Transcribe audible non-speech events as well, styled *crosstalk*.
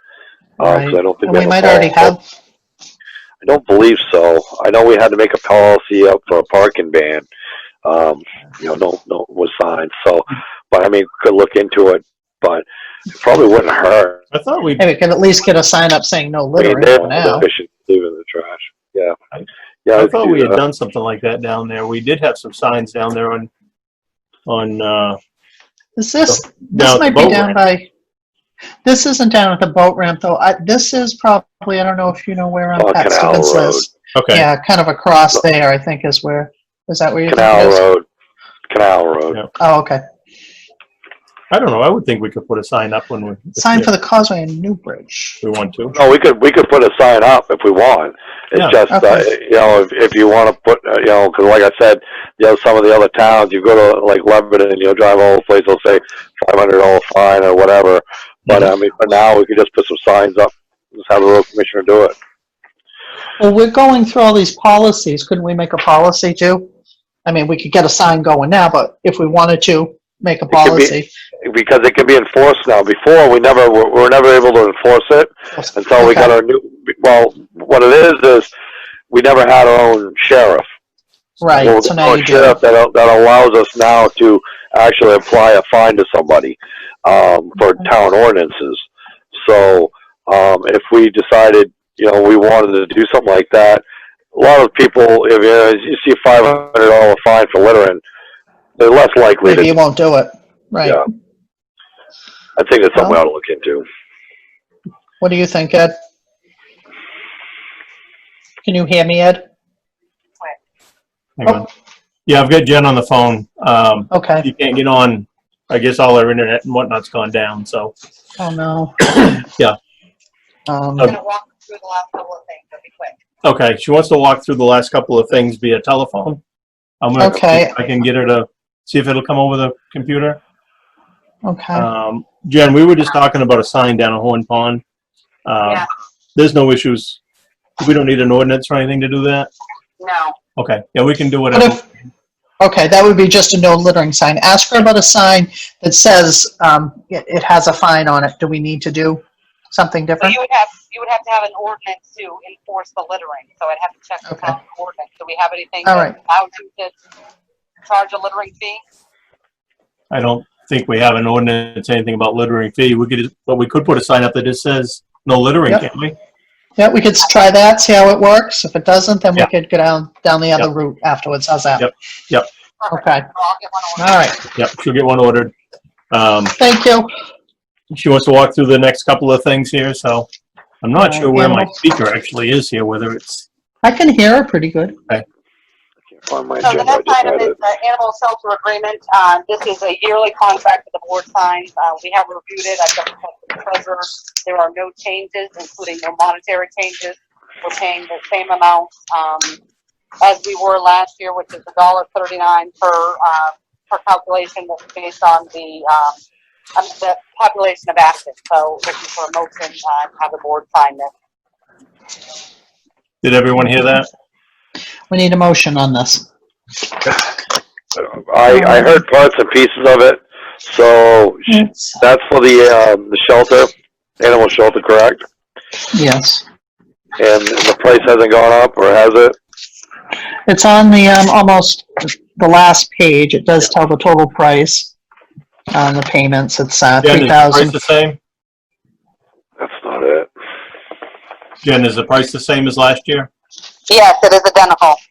Uh, 'cause I right. don't think And we we have a might already policy. have, I don't believe so. I know we had to make a policy up for a parking ban. Um, you know, no, no, was signed. So, but I mean, could look into it, but it probably wouldn't hurt. I thought we, hey, we could at least get a sign up saying no I mean, littering they're for now. sufficient leaving the trash. Yeah. I- Yeah. I let's thought do we had uh, that. done something like that down there. We did have some signs down there on, on, uh, Is this, down this at the might be boat down ramp. by, this isn't down at the boat ramp though. I, this is probably, I don't know if you know where on Oh, Pat Canal Stevens Road. is. Okay, Yeah, kind of across there, I think is where, is that where you're Canal thinking it is? Road. Canal Road. Yeah. Oh, okay. I don't know. I would think we could put a sign up when we. Sign for Oh. the causeway in Newbridge. If we want to. No, we could we could put a sign up if we want. It's Yeah. just uh, Okay. you know if, if you want to put uh, you know because like I said, you know some of the other towns you go to like Lebanon and you'll drive all the place they'll say five hundred dollar fine or whatever. But I mean for now we could just put some signs up. Just have the road commissioner do it. Well, we're going through all these policies. Couldn't we make a policy too? I mean, we could get a sign going now, but if we wanted to, make a could be- policy. because it can be enforced now. Before we never were, we were never able to enforce it until we got our new. Well, what it is is we never had our own sheriff. Right, Well, so now our you do. sheriff that that allows us now to actually apply a fine to somebody um, for Mm-hmm. town ordinances. So um, if we decided, you know, we wanted to do something like that, a lot of people, if you, you see a five hundred dollar fine for littering, they're less likely Maybe you to. won't do it. Right. Yeah. I think it's something I ought to look into. What do you think, Ed? Can you hear me, Ed? Hang on. Yeah, I've got Jen on the phone. Um, Okay. you can't get on. I guess all our internet and whatnot's gone down, so. Oh, no. *coughs* Yeah. Uh, Um, I'm gonna walk through the last couple of things, it'll be quick. Okay, she wants to walk through the last couple of things via telephone. I'm gonna, see Okay. if I can get her to, see if it'll come over the computer. okay. Um, Jen, we were just talking about a sign down at Horn Pond. Um, Yeah. There's no issues. We don't need an ordinance or anything to do that. No, Okay, yeah, we can do What whatever. if, okay, that would be just a no littering sign. Ask her about a sign that says, um, it, it has a fine on it. Do we need to do something so different? you would have, you would have to have an ordinance to enforce the littering, so I'd have to check the Okay. town ordinance. Do we have anything All that allows you to charge a littering fee? I don't think we have an ordinance, anything about littering fee. We could, but we could put a sign up that just says no littering, Yep. can't we? Yeah, we could s- try that, see how it works. If it doesn't, then we Yeah. could go down, down the other route afterwards. How's that? Yep, yep. Perfect. Okay. So I'll get one All ordered. right. Yep, she'll get one ordered. Um, Thank you. she wants to walk through the next couple of things here, so I'm not Uh, sure where my speaker actually is here, whether it's, I can hear her pretty good. Can't find my So the agenda, I next just item had is it. the animal shelter agreement. Uh, This is a yearly contract that the board signs. Uh, We have reviewed it. I've got the check from the treasurer. There are no changes, including no monetary changes. We're paying the same amount um, as we were last year, which is a dollar thirty-nine per, uh, per calculation that's based on the, um, um, the population of active. So looking for a motion, uh, to have the board sign this. did everyone hear that? We need a motion on this. I, I heard parts and pieces of it, so sh- that's for the, um, the shelter, animal shelter, correct? Yes. And the price hasn't gone up, or has it? It's on the, um, almost the last page. It does tell the total price on the payments. It's, uh, Jen, three is the price thousand. the same? That's not it. Jen, is the price the same as last year? Yes, it is identical.